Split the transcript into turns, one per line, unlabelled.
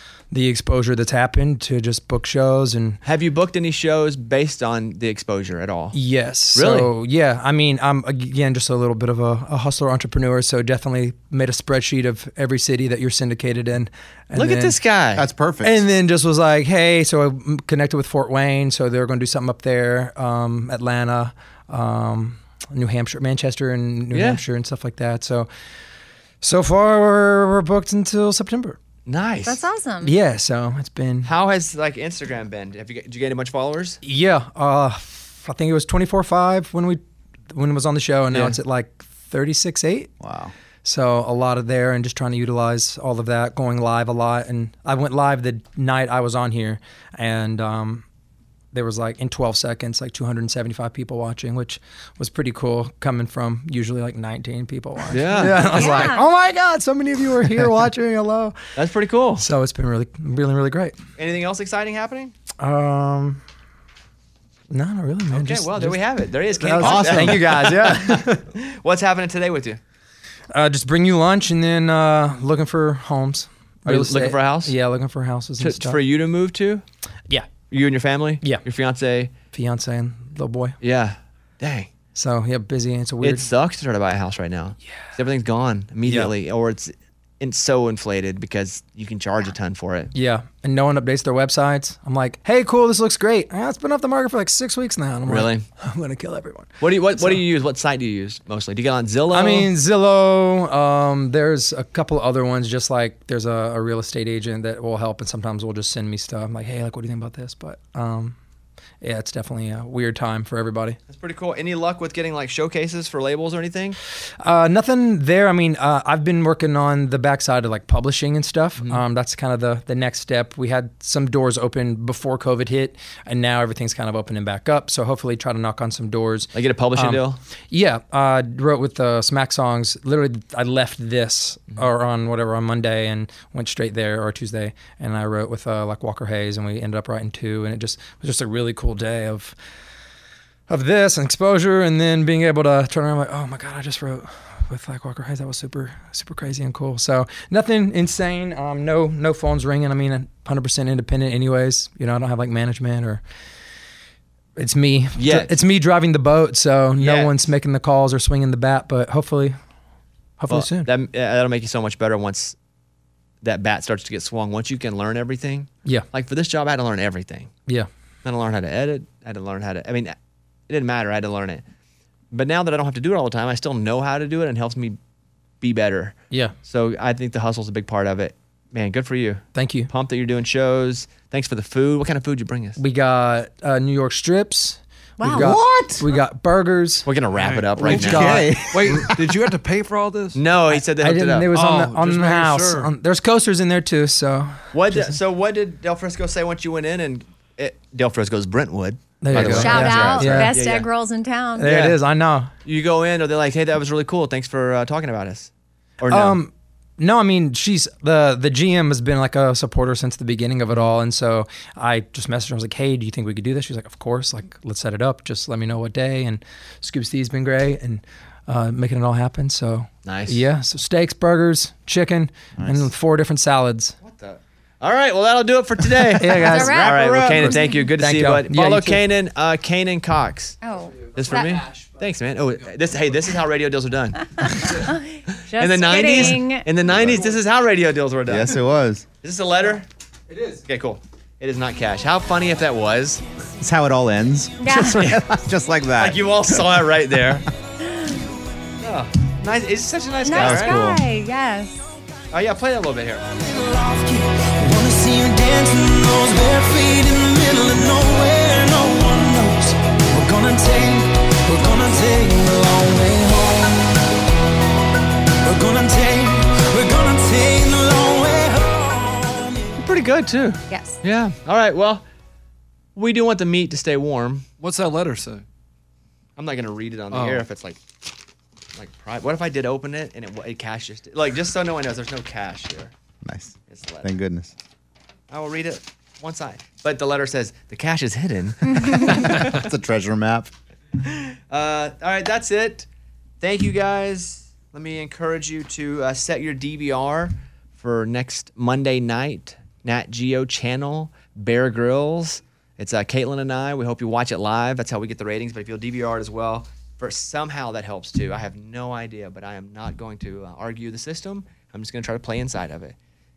the exposure that's happened to just book shows and
Have you booked any shows based on the exposure at all?
Yes.
Really?
So, yeah. I mean, I'm again just a little bit of a, a hustler entrepreneur, so definitely made a spreadsheet of every city that you're syndicated in. and
Look at
then-
this guy.
That's perfect.
And then just was like, hey, so I m- connected with Fort Wayne, so they're going to do something up there, um, Atlanta, um, New Hampshire, Manchester, and New
Yeah.
Hampshire, and stuff like that. So, so far we're, we're booked until September.
nice.
That's awesome.
Yeah. So it's been
How has like Instagram been? Have you did you gain a bunch of followers?
Yeah, uh, I think it was twenty four five when we when it was on the show, and now
Yeah.
it's at like thirty six eight.
Wow.
So a lot of there, and just trying to utilize all of that, going live a lot. And I went live the night I was on here, and um, there was like in twelve seconds, like two hundred and seventy five people watching, which was pretty cool coming from usually like nineteen people watching.
Yeah.
and I was like,
Yeah.
oh my god, so many of you are here watching. Hello.
That's pretty cool.
So it's been really, really, really great.
Anything else exciting happening?
Um, no, not really, man.
Okay,
Just-
well there we
just-
have it. There he is.
That
Kenny
was-
Clark.
Thank you guys. Yeah.
What's happening today with you?
uh, just bring you lunch and then uh, looking for homes.
Are you
Real
looking
estate.
for a house?
Yeah, looking for houses and
To-
stuff.
for you to move to?
Yeah.
You and your family?
Yeah.
Your fiance?
Fiance and little boy.
Yeah. Dang.
So yeah, busy. and It's a weird.
It sucks to try to buy a house right now. Yeah. Everything's gone immediately, or it's it's so inflated because you can charge a ton for it.
yeah, and no one updates their websites. I'm like, hey, cool, this looks great. Ah, it's been off the market for like six weeks now. And I'm
Really?
Like, I'm gonna kill everyone.
What do you what, what do you use? What site do you use mostly? Do you get on Zillow?
I mean, Zillow. Um, there's a couple other ones, just like there's a, a real estate agent that will help, and sometimes will just send me stuff. I'm like, hey, like, what do you think about this? But um, yeah, it's definitely a weird time for everybody.
that's pretty cool. Any luck with getting like showcases for labels or anything?
Uh, nothing there. I mean, uh, I've been working on the backside of like publishing and stuff. Um, that's kind of the the next step. We had some doors open before COVID hit, and now everything's kind of opening back up. So hopefully, try to knock on some doors.
Like get a publishing
Um,
deal?
Yeah, I uh, wrote with uh, Smack Songs. Literally, I left this or on whatever on Monday and went straight there or Tuesday, and I wrote with uh, like Walker Hayes, and we ended up writing two, and it just it was just a really cool day of of this and exposure, and then being able to turn around like, oh my god, I just wrote with like Walker Hayes. That was super super crazy and cool. So nothing insane. Um, no no phones ringing. I mean, 100% independent, anyways. You know, I don't have like management or. It's me.
Yet.
It's me driving the boat, so no
Yet.
one's making the calls or swinging the bat, but hopefully, hopefully
Well,
soon.
That yeah, that'll make you so much better once that bat starts to get swung. Once you can learn everything,
yeah,
like for this job, I had to learn everything.
yeah,
I had to learn how to edit. I had to learn how to. I mean, it didn't matter. I had to learn it. But now that I don't have to do it all the time, I still know how to do it and it helps me be better.
yeah.
So I think the hustle's a big part of it. Man, good for you.
Thank you.
Pumped that you're doing shows. Thanks for the food. What kind of food you bring us?
We got uh, New York strips.
Wow.
got,
What?
We got burgers.
We're gonna wrap it up
right now.
Wait, did you have to pay for all this?
No, he said they
I
hooked it
didn't.
up.
It was on the,
Oh,
on
just
the
making
house.
sure.
On- there's coasters in there too. So
What? Did, so what did Del Frisco say once you went in? And it, Del Frisco's Brentwood.
There
by
you
the
go.
way.
Shout
Yeah,
out,
yeah, yeah.
best
Yeah, yeah.
egg rolls in town.
there it
Yeah.
is. I know.
You go in, or they're like, "Hey, that was really cool. Thanks for uh, talking about us." Or no?
Um, no, I mean she's the the GM has been like a supporter since the beginning of it all, and so I just messaged her. I was like, "Hey, do you think we could do this?" She's like, "Of course. Like, let's set it up. Just let me know what day." And Scoop Steve's been great and uh, making it all happen. So
Nice.
Yeah. So steaks, burgers, chicken, and four different salads.
All right, well that'll do it for today.
Yeah, guys. That's a wrap.
All right, well,
Wrap.
Kanan, thank you. Good to
Thank
see you,
y'all.
bud.
Yeah,
Follow
you too.
Kanan, uh, Kanan Cox.
Oh.
This for
That-
me. Thanks, man. Oh, this hey, this is how radio deals are done.
Just
In the nineties,
kidding.
in the nineties, this is how radio deals were done.
Yes, it was.
Is this a letter? It is. Okay, cool. It is not cash. How funny if that was.
That's how it all ends.
Yeah.
Just, just like that.
Like you all saw it right there. Oh, nice. He's such a nice guy.
nice
right?
guy. Yes.
Oh yeah, play that a little bit here.
Wanna see you dancing those bare feet in the middle of nowhere. No one knows. We're gonna take, we're gonna take the long way home. We're gonna take, we're gonna take the long way home.
Pretty good too.
Yes.
Yeah. All right. Well, we do want the meat to stay warm.
What's that letter say?
I'm not gonna read it on the
Oh.
air if it's like, like pri What if I did open it and it, it cash just like just so no one knows there's no cash here.
nice.
It's a letter.
Thank goodness.
I will read it once I. But the letter says the cash is hidden.
That's a treasure map.
Uh, all right, that's it. Thank you guys. Let me encourage you to uh, set your DVR for next Monday night, Nat Geo channel, Bear Grylls. It's uh, Caitlin and I. We hope you watch it live. That's how we get the ratings. But if you'll DVR it as well, for somehow that helps too. I have no idea, but I am not going to uh, argue the system. I'm just going to try to play inside of it.